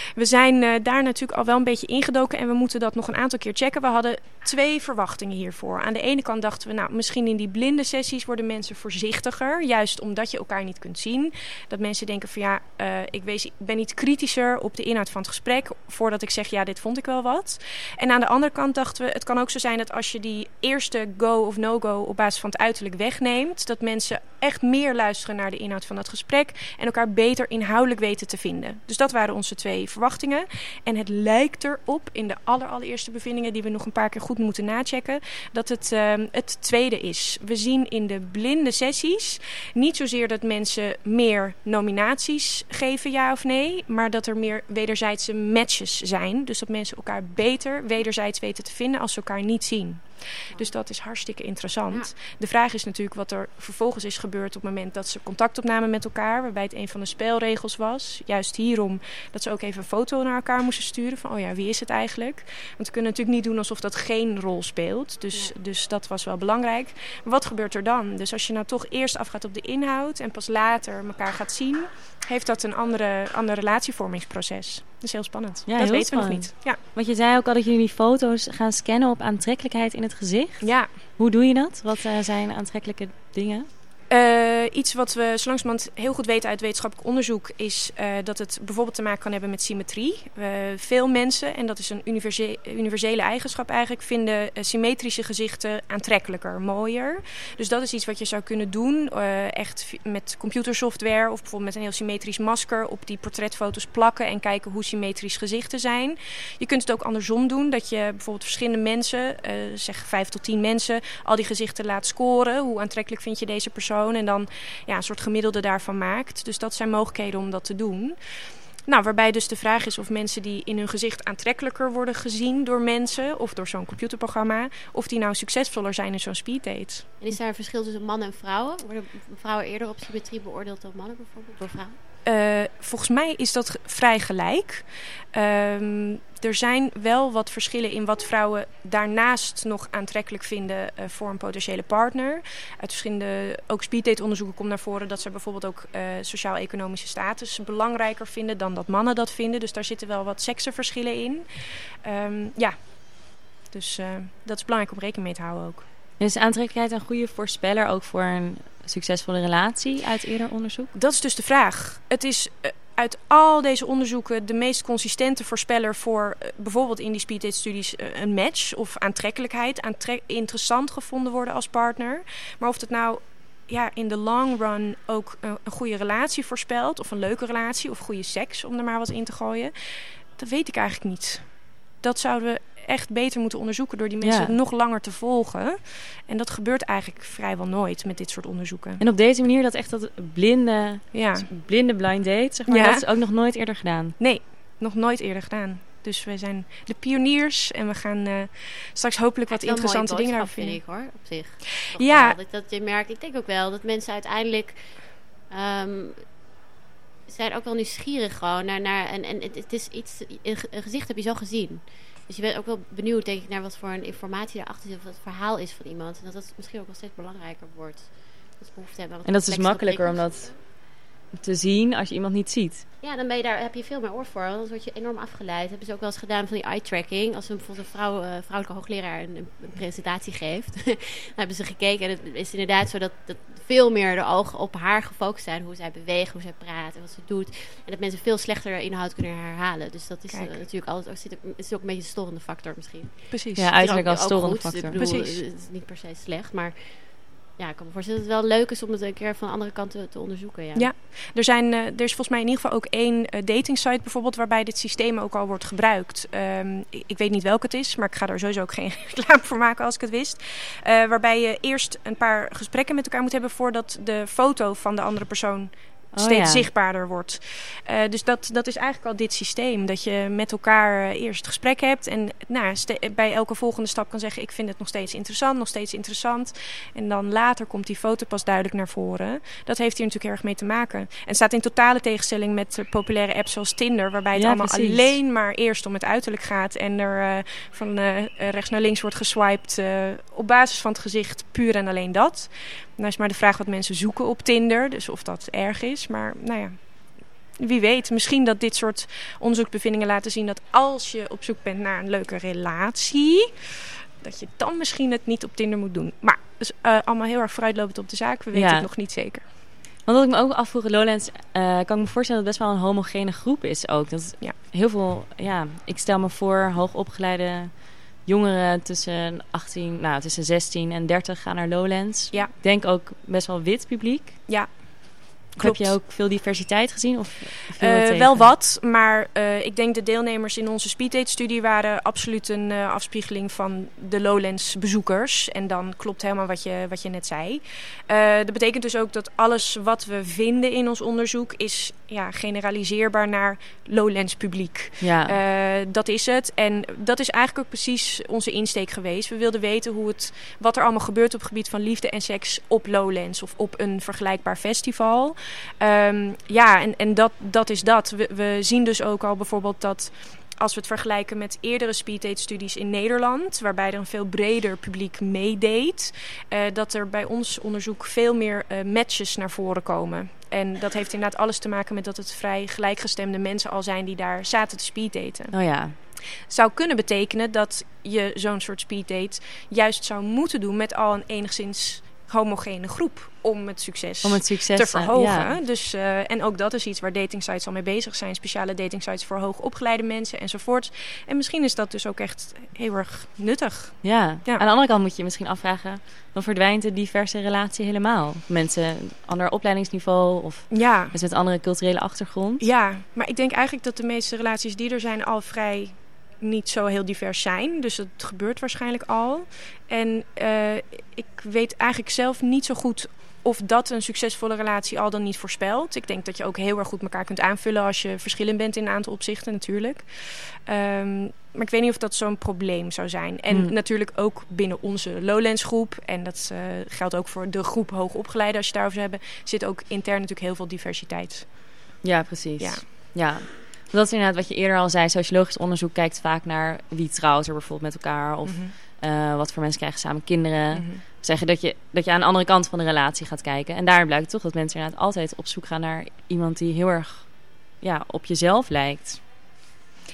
We zijn uh, daar natuurlijk al wel een beetje ingedoken en we moeten dat nog een aantal keer checken. We hadden twee verwachtingen hiervoor. Aan de ene kant dachten we, nou, misschien in die blinde sessies worden mensen voorzichtiger, juist omdat je elkaar niet kunt zien. Dat mensen denken van ja, uh, ik, wees, ben iets kritischer op de inhoud van het gesprek voordat ik zeg ja, dit vond ik wel wat. En aan de andere kant dachten we, het kan ook zo zijn dat als je die eerste go of no-go op basis van het uiterlijk wegneemt, dat mensen echt meer luisteren naar de inhoud van dat gesprek en elkaar beter inhoudelijk weten te vinden. Dus dat waren onze twee verwachtingen. En het lijkt erop in de allerallereerste bevindingen, die we nog een paar keer goed moeten nachecken, dat het uh, het tweede is. We zien in de blinde sessies niet zozeer dat mensen meer nominaties geven, ja of nee, maar dat er meer wederzijdse matches zijn. Dus dat mensen elkaar beter wederzijds weten te vinden als ze elkaar niet zien. Dus dat is hartstikke interessant. Ja. De vraag is natuurlijk wat er vervolgens is gebeurd op het moment dat ze contact opnamen met elkaar. Waarbij het een van de spelregels was. Juist hierom dat ze ook even een foto naar elkaar moesten sturen. Van oh ja, wie is het eigenlijk? Want we kunnen natuurlijk niet doen alsof dat geen rol speelt. Dus, ja. dus dat was wel belangrijk. Maar wat gebeurt er dan? Dus als je nou toch eerst afgaat op de inhoud en pas later elkaar gaat zien heeft dat een andere, ander relatievormingsproces. Dat is heel spannend. Ja, dat heel weten spannend. we nog niet. Ja. Want je zei ook al dat jullie die foto's gaan scannen op aantrekkelijkheid in het gezicht. Ja. Hoe doe je dat? Wat uh, zijn aantrekkelijke dingen? Uh, iets wat we zo heel goed weten uit wetenschappelijk onderzoek is uh, dat het bijvoorbeeld te maken kan hebben met symmetrie. Uh, veel mensen, en dat is een universe universele eigenschap eigenlijk, vinden symmetrische gezichten aantrekkelijker, mooier. Dus dat is iets wat je zou kunnen doen, echt met computersoftware of bijvoorbeeld met een heel symmetrisch masker op die portretfoto's plakken en kijken hoe symmetrisch gezichten zijn. Je kunt het ook andersom doen, dat je bijvoorbeeld verschillende mensen, zeg vijf tot tien mensen, al die gezichten laat scoren. Hoe aantrekkelijk vind je deze persoon? En dan ja, een soort gemiddelde daarvan maakt. Dus dat zijn mogelijkheden om dat te doen. Nou, waarbij dus de vraag is of mensen die in hun gezicht aantrekkelijker worden gezien door mensen of door zo'n computerprogramma, of die nou succesvoller zijn in zo'n speeddate. En is daar een verschil tussen mannen en vrouwen? Worden vrouwen eerder op symmetrie beoordeeld dan mannen bijvoorbeeld, door vrouwen? Uh, volgens mij is dat vrij gelijk. Uh, er zijn wel wat verschillen in wat vrouwen daarnaast nog aantrekkelijk vinden uh, voor een potentiële partner. Uit verschillende, ook speeddate onderzoeken komt naar voren dat ze bijvoorbeeld ook uh, sociaal-economische status belangrijker vinden dan dat mannen dat vinden. Dus daar zitten wel wat seksenverschillen in. Um, ja, dus dat is belangrijk om rekening mee te houden ook. Is aantrekkelijkheid een goede voorspeller ook voor een succesvolle relatie uit eerder onderzoek? Dat is dus de vraag. Het is uh, uit al deze onderzoeken de meest consistente voorspeller voor uh, bijvoorbeeld in die speeddate studies uh, een match of aantrekkelijkheid, aantrek interessant gevonden worden als partner. Maar of het nou ja, in de long run ook een, een goede relatie voorspelt, of een leuke relatie, of goede seks, om er maar wat in te gooien, dat weet ik eigenlijk niet. Dat zouden we echt beter moeten onderzoeken door die mensen ja. nog langer te volgen. En dat gebeurt eigenlijk vrijwel nooit met dit soort onderzoeken. En op deze manier dat echt dat blinde, ja. blinde blind date, zeg maar, ja. dat is ook nog nooit eerder gedaan? Nee, nog nooit eerder gedaan. Dus wij zijn de pioniers en we gaan uh, straks hopelijk wat interessante dingen daarover vinden. ik hoor, op zich. ja. dat, dat je merkt, ik denk ook wel dat mensen uiteindelijk... Um, zijn ook wel nieuwsgierig gewoon naar, naar en, en het, het is iets, een gezicht heb je zo gezien. Dus je bent ook wel benieuwd, denk ik, naar wat voor een informatie daarachter zit, of het verhaal is van iemand. En dat dat misschien ook wel steeds belangrijker wordt. Dat behoefte hebben en dat is dus makkelijker om dat te zien als je iemand niet ziet. Ja, dan ben je daar, heb je veel meer oor voor. Want dan word je enorm afgeleid. hebben ze ook wel eens gedaan van die eye-tracking. Als een, bijvoorbeeld een vrouw, uh, vrouwelijke hoogleraar een, een, presentatie geeft. dan hebben ze gekeken. En het is inderdaad zo dat, dat veel meer de ogen op haar gefocust zijn. Hoe zij beweegt, hoe zij praat en wat ze doet. En dat mensen veel slechter inhoud kunnen herhalen. Dus dat is uh, natuurlijk altijd zit ook, is ook een beetje een storende factor misschien. Precies. Ja, uiterlijk als storende factor. Bedoel, Precies. Het is niet per se slecht, maar ja, ik kan me voorstellen dat het wel leuk is om het een keer van de andere kant te, onderzoeken. Ja, ja er, zijn, uh, er is volgens mij in ieder geval ook één uh, dating site bijvoorbeeld waarbij dit systeem ook al wordt gebruikt. Um, ik, weet niet welke het is, maar ik ga er sowieso ook geen reclame voor maken als ik het wist. Uh, waarbij je eerst een paar gesprekken met elkaar moet hebben voordat de foto van de andere persoon oh, steeds ja. zichtbaarder wordt. Uh, dus dat, dat is eigenlijk al dit systeem. Dat je met elkaar eerst het gesprek hebt en nou, bij elke volgende stap kan zeggen: Ik vind het nog steeds interessant, nog steeds interessant. En dan later komt die foto pas duidelijk naar voren. Dat heeft hier natuurlijk erg mee te maken. En staat in totale tegenstelling met populaire apps zoals Tinder, waarbij het ja, allemaal precies. alleen maar eerst om het uiterlijk gaat en er uh, van uh, rechts naar links wordt geswiped op basis van het gezicht, puur en alleen dat. Nou is maar de vraag wat mensen zoeken op Tinder. Dus of dat erg is. Maar nou ja, wie weet. Misschien dat dit soort onderzoeksbevindingen laten zien dat als je op zoek bent naar een leuke relatie. Dat je dan misschien het niet op Tinder moet doen. Maar dus, uh, allemaal heel erg vooruitlopend op de zaak. We weten ja. het nog niet zeker. Want wat ik me ook afvroeg, Lowlands, uh, kan ik me voorstellen dat het best wel een homogene groep is ook. Dat ja. heel veel, ja, ik stel me voor, hoogopgeleide jongeren tussen 18, nou, tussen 16 en 30 gaan naar Lowlands. Ja. Ik denk ook best wel wit publiek. Ja. Klopt. Heb je ook veel diversiteit gezien? Of uh, wel wat, maar uh, ik denk de deelnemers in onze speeddate-studie waren absoluut een uh, afspiegeling van de Lowlands bezoekers. En dan klopt helemaal wat je, wat je net zei. dat betekent dus ook dat alles wat we vinden in ons onderzoek is ja, generaliseerbaar naar Lowlands publiek. Ja. dat is het. En dat is eigenlijk ook precies onze insteek geweest. We wilden weten hoe het, wat er allemaal gebeurt op het gebied van liefde en seks op Lowlands of op een vergelijkbaar festival. Um, ja, en, en dat, dat is dat. We, we zien dus ook al bijvoorbeeld dat als we het vergelijken met eerdere speeddate-studies in Nederland, waarbij er een veel breder publiek meedeed, uh, dat er bij ons onderzoek veel meer uh, matches naar voren komen. En dat heeft inderdaad alles te maken met dat het vrij gelijkgestemde mensen al zijn die daar zaten te speeddaten. Oh ja. Zou kunnen betekenen dat je zo'n soort speeddate juist zou moeten doen met al een enigszins homogene groep om het succes, Om het succes te eh, verhogen. ja. Dus, eh, en ook dat is iets waar datingsites al mee bezig zijn. Speciale datingsites voor hoogopgeleide mensen enzovoort. En misschien is dat dus ook echt heel erg nuttig. Ja. Ja. aan de andere kant moet je je misschien afvragen... dan verdwijnt de diverse relatie helemaal. Mensen ander opleidingsniveau of Ja, mensen met andere culturele achtergrond. ja, maar ik denk eigenlijk dat de meeste relaties die er zijn al vrij niet zo heel divers zijn. Dus dat gebeurt waarschijnlijk al. En eh, ik weet eigenlijk zelf niet zo goed of dat een succesvolle relatie al dan niet voorspelt. Ik denk dat je ook heel erg goed elkaar kunt aanvullen als je verschillend bent in een aantal opzichten natuurlijk. Ehm, maar ik weet niet of dat zo'n probleem zou zijn. En Hmm. natuurlijk ook binnen onze Lowlands groep. En dat eh, geldt ook voor de groep hoogopgeleide als je het daarover hebben. Zit ook intern natuurlijk heel veel diversiteit. Ja, precies. Ja. ja. Dat is inderdaad wat je eerder al zei. Sociologisch onderzoek kijkt vaak naar wie trouwt er bijvoorbeeld met elkaar. Of Mhm. eh, wat voor mensen krijgen samen kinderen. Mhm. Zeggen dat je, dat je aan de andere kant van de relatie gaat kijken. En daar blijkt toch dat mensen inderdaad altijd op zoek gaan naar iemand die heel erg ja, op jezelf lijkt.